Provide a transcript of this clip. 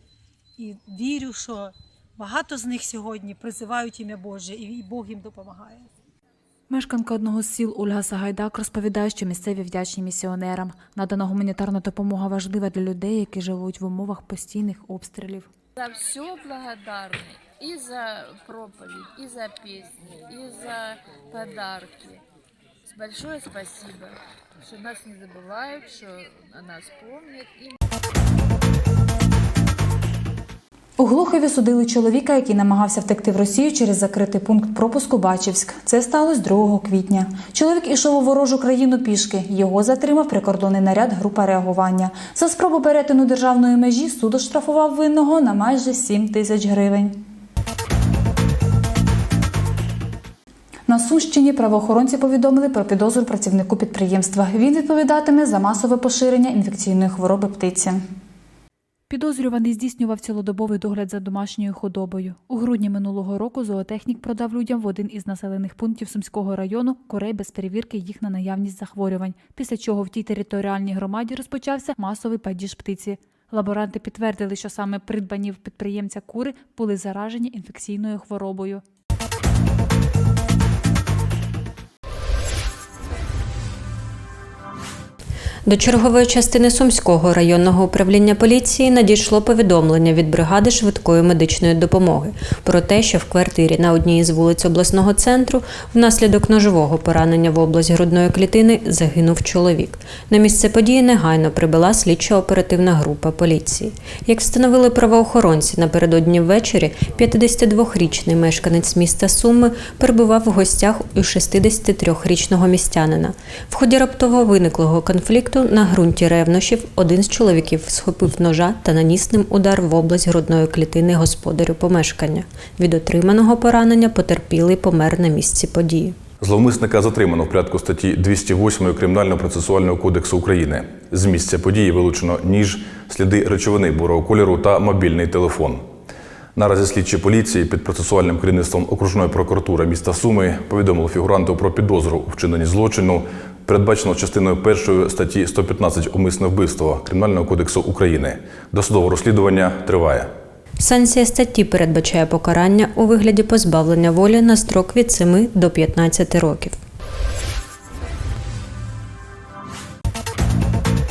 І вірю, що багато з них сьогодні призивають ім'я Боже, і Бог їм допомагає. Мешканка одного з сіл Ольга Сагайдак розповідає, що місцеві вдячні місіонерам. Надана гуманітарна допомога важлива для людей, які живуть в умовах постійних обстрілів. За все благодарны. И за проповедь, и за песни, и за подарки. Большое спасибо, что нас не забывают, что о нас помнят. И У Глухові судили чоловіка, який намагався втекти в Росію через закритий пункт пропуску Бачівськ. Це сталося 2 квітня. Чоловік ішов у ворожу країну пішки. Його затримав прикордонний наряд група реагування. За спробу перетину державної межі суд оштрафував винного на майже 7 тисяч гривень. На Сумщині правоохоронці повідомили про підозру працівнику підприємства. Він відповідатиме за масове поширення інфекційної хвороби птиці. Підозрюваний здійснював цілодобовий догляд за домашньою худобою. У грудні минулого року зоотехнік продав людям в один із населених пунктів Сумського району корей без перевірки їх на наявність захворювань, після чого в тій територіальній громаді розпочався масовий падіж птиці. Лаборанти підтвердили, що саме придбані в підприємця кури були заражені інфекційною хворобою. До чергової частини Сумського районного управління поліції надійшло повідомлення від бригади швидкої медичної допомоги про те, що в квартирі на одній із вулиць обласного центру внаслідок ножового поранення в область грудної клітини загинув чоловік. На місце події негайно прибула слідчо-оперативна група поліції. Як встановили правоохоронці, напередодні ввечері 52-річний мешканець міста Суми перебував в гостях у 63-річного містянина. В ході раптово виниклого конфлікту на ґрунті ревнощів один з чоловіків схопив ножа та наніс ним удар в область грудної клітини господарю помешкання. Від отриманого поранення потерпілий помер на місці події. Зловмисника затримано в порядку статті 208 Кримінально-процесуального кодексу України. З місця події вилучено ніж, сліди речовини бурого кольору та мобільний телефон. Наразі слідчі поліції під процесуальним керівництвом окружної прокуратури міста Суми повідомили фігуранту про підозру у вчиненні злочину, передбачено частиною першої статті 115 умисне вбивство Кримінального кодексу України. Досудове розслідування триває. Санкція статті передбачає покарання у вигляді позбавлення волі на строк від 7 до 15 років.